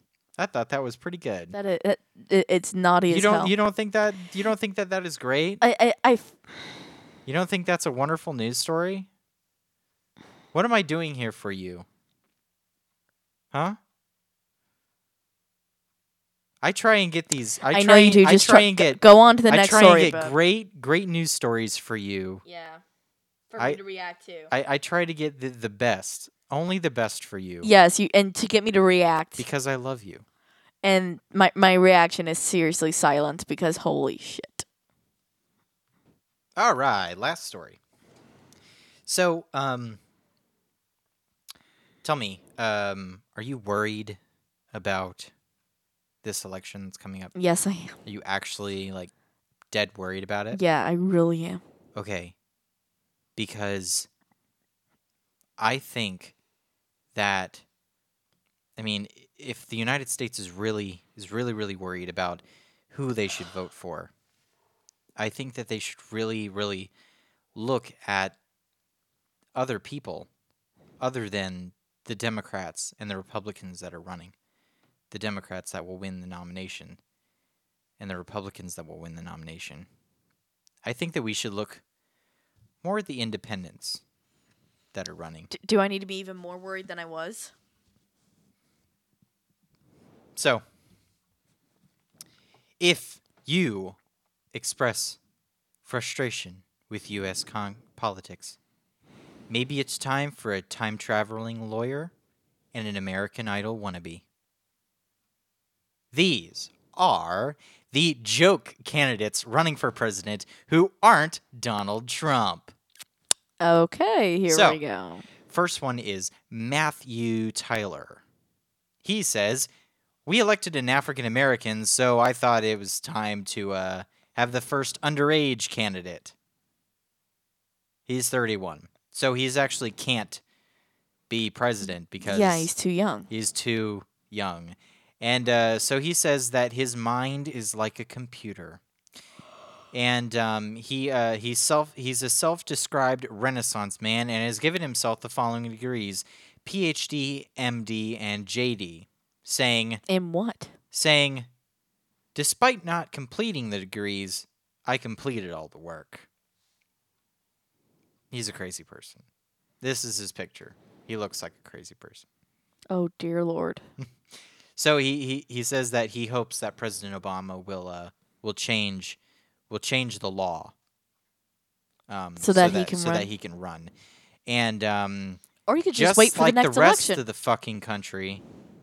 I thought that was pretty good. That it, that- it- it's naughty you as don't hell. you don't think that you don't think that that is great I, I, I f- you don't think that's a wonderful news story what am i doing here for you huh i try and get these i, I try know you and, do. I Just try try- and get go on to the i next try story. and get but- great great news stories for you Yeah. For me I- to react to. i, I try to get the, the best only the best for you yes, you and to get me to react. because i love you and my my reaction is seriously silent because holy shit. All right, last story. So, um, tell me, um, are you worried about this election that's coming up? Yes, I am. Are you actually like dead worried about it? Yeah, I really am. Okay. Because I think that I mean, i- if the United States is really is really really worried about who they should vote for, I think that they should really really look at other people other than the Democrats and the Republicans that are running. The Democrats that will win the nomination and the Republicans that will win the nomination. I think that we should look more at the independents that are running. D- do I need to be even more worried than I was? So, if you express frustration with U.S. Con- politics, maybe it's time for a time traveling lawyer and an American Idol wannabe. These are the joke candidates running for president who aren't Donald Trump. Okay, here So- we go. First one is Matthew Tyler. He says, "We elected an African American, so I thought it was time to uh, have the first underage candidate." He's 31, so he's actually can't be president because Yeah, he's too young. he's too young, and uh, so he says that his mind is like a computer. And um, he uh, he's self he's a self-described Renaissance man and has given himself the following degrees: PhD, MD, and JD, saying In what? saying, Despite not completing the degrees, I completed all the work. He's a crazy person. This is his picture. He looks like a crazy person. Oh dear lord. So he, he, he says that he hopes that President Obama will uh, will change will change the law. Um, So that he can so run. that he can run, and um, Or you could just, just wait for like the next rest election. of the fucking country,